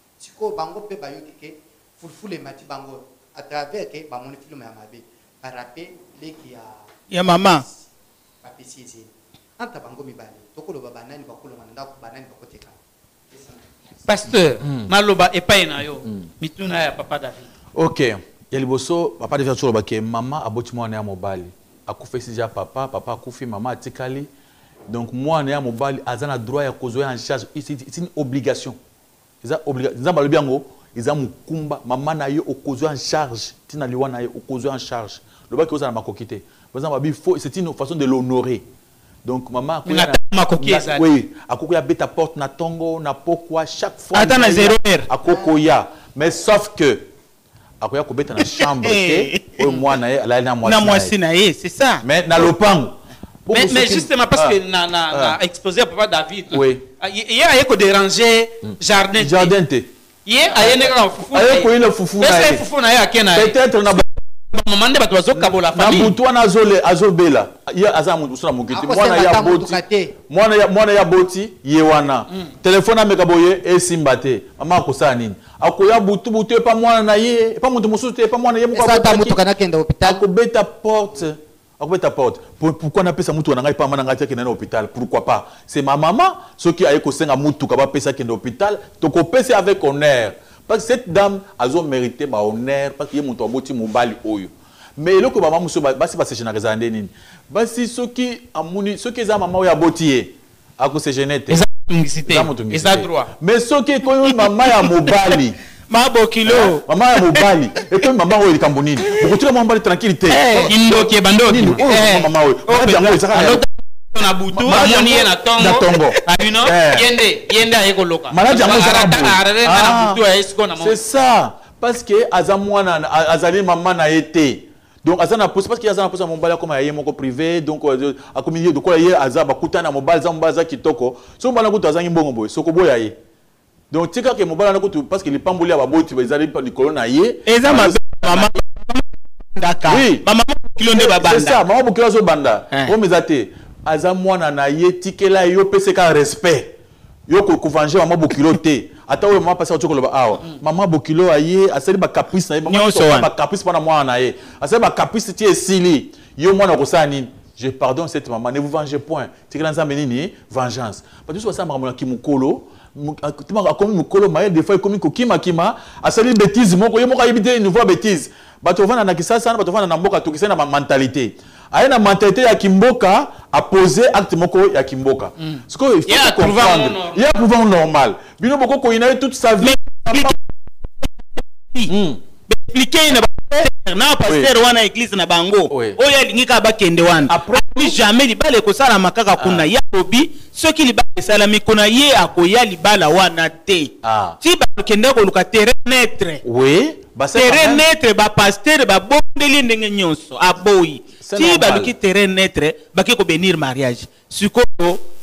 sikoyo bango mpe bayoki ke fulufulu emati bango à travers ke bamoni filme ya mabe. Barape leki ya ya mama. Bapesi ezeli anta bango mibale tokoloba banani bakolonga na ndako banani bakoteka. Pasteur naloba epai na yo mituna ya papa david. Ok ya liboso papa aso olobake mama aboti mwana ya mobali. Akufisi ja papa papa akufi mama atikali. Donc mwana ya mobali aza na droit ya kozwa ye en charge. C'est une obligation eza obliga- nzambe alobi yango eza mokumba mama na ye okozwa en charge ntina liwa na ye okozwa en charge lobaki oza na makoki te nzambe abi faut c'est une façon de l'honorer donc mama oui akoki abeta porte na ntongo na pokwa chaque fois Ata na zero heure. akokoya mais sauf que akoya kobeta na chambre te oyo mwana ye alali na na mwasi ye c'est ça mais na lopango mais, mais justement parce Ah. que na, na, Ah. na exposé ya papa david Oui. Ah, ye ye aye kodéranger jardin te. jardin te. Ye aye ndenge na fufu aye koyina fufu na pesa ye. ye fufu na ye ake na peut-être na mama nde bato bazokabola na famille. butu wana azole- azobela ye aza na mosu na mokiti. Akosenga mwana ya boti. ye wana. Telefone ameka boye esimba te. Mama akosala nini? Akoya butu butu epa mwana na ye. Epa moto mosusu te epa mwana ye moko esa ata abotaki. motuka nakenda hôpital akobeta porte akobeta porte. Pour- pourquoi napesa mutuka na ngai pamba na ngai te akende na hôpital pourquoi pas? C'est ma maman soki aye kosenga mutuka bapesa akende hôpital tokopesa avec honneur. Parce que cette dame azomérite bahonneur parce que ye moto aboti mobali oyo mais eloko bama mosusu ba- basi basegénaka ezala nde nini basi soki amoni soki eza mama oyo aboti ye akosegene te eza motungisi te mais soki ekomi mama ya mobali mabokilo. Mama ya mobali. Ekomi mama oyo likambo nini? Bokotika mwa mobali tranquille te. Kindoki ebandoki nini? Oyo mama oyo. Maladi yango ezaka na- alota na butu Maladi amoni ye yango- na tongo. na tongo. abino ye nde ye nde aye koloka. Maladi yango ezaka Arata- arata na butu aye siko na mo c'est ça. Parce que aza mwana azali mama na ye te. Donc aza na posa parce que aza na posa mobali akoma ya ye moko privé. Donc euh, akomi ye lokola ye aza bakutani na mobali aza mobali aza kitoko. So mobali kutu azangi mbongo boye. Soko boya ye donc tika ke mobali wana kutu parce que lipamboli ya baboti ezali pa- likolo na ye. Eza mabe mama ndaka Oui. bamama bokilo nde c'est ça babanda mama bokilo azobanda Eh. oyo eza te aza mwana na ye tikela yo pesa ka respect. Yo ko- kovange mama bokilo te. Ata oyo mama pasi atie koloba awa. Mama bokilo aye asali bacaprice na ye. Mama bacaprice mpona mwana na ye. Asali bacaprice ti esili. Yo mwana okosala nini? Je pardonne cette maman. Ne vous vengez point. Tikela nzambe nini? Vengeance. Bato nyonso basala makambo na tima akomi mokolo maye des fois ekomi kokimakima asali bétise moko ye moko ayebi te niveau ya bétise bato bavanda na kisasa na bato bavanda na mboka tokisai na mentalité. Aye na mentalité ya kimboka apose acte moko ya kimboka. Sikoyo il faut comprendre. ye aprouve normal. bino bokokoyina ye toute sa vie. Mm. Explike na bapaster na bapaster wana eglise na bango. Oyo alingi kaka bakende wana. Jamais libala ekosalama kaka kuna. Ye alobi soki libala esalami kuna ye akoya libala wana te. Ah. ti bakende koluka terrain netre quand terrain netre bapaster babondeli ndenge nyonso aboyi. Ti baluki terrain netre bake kobenir mariage. Sikoyo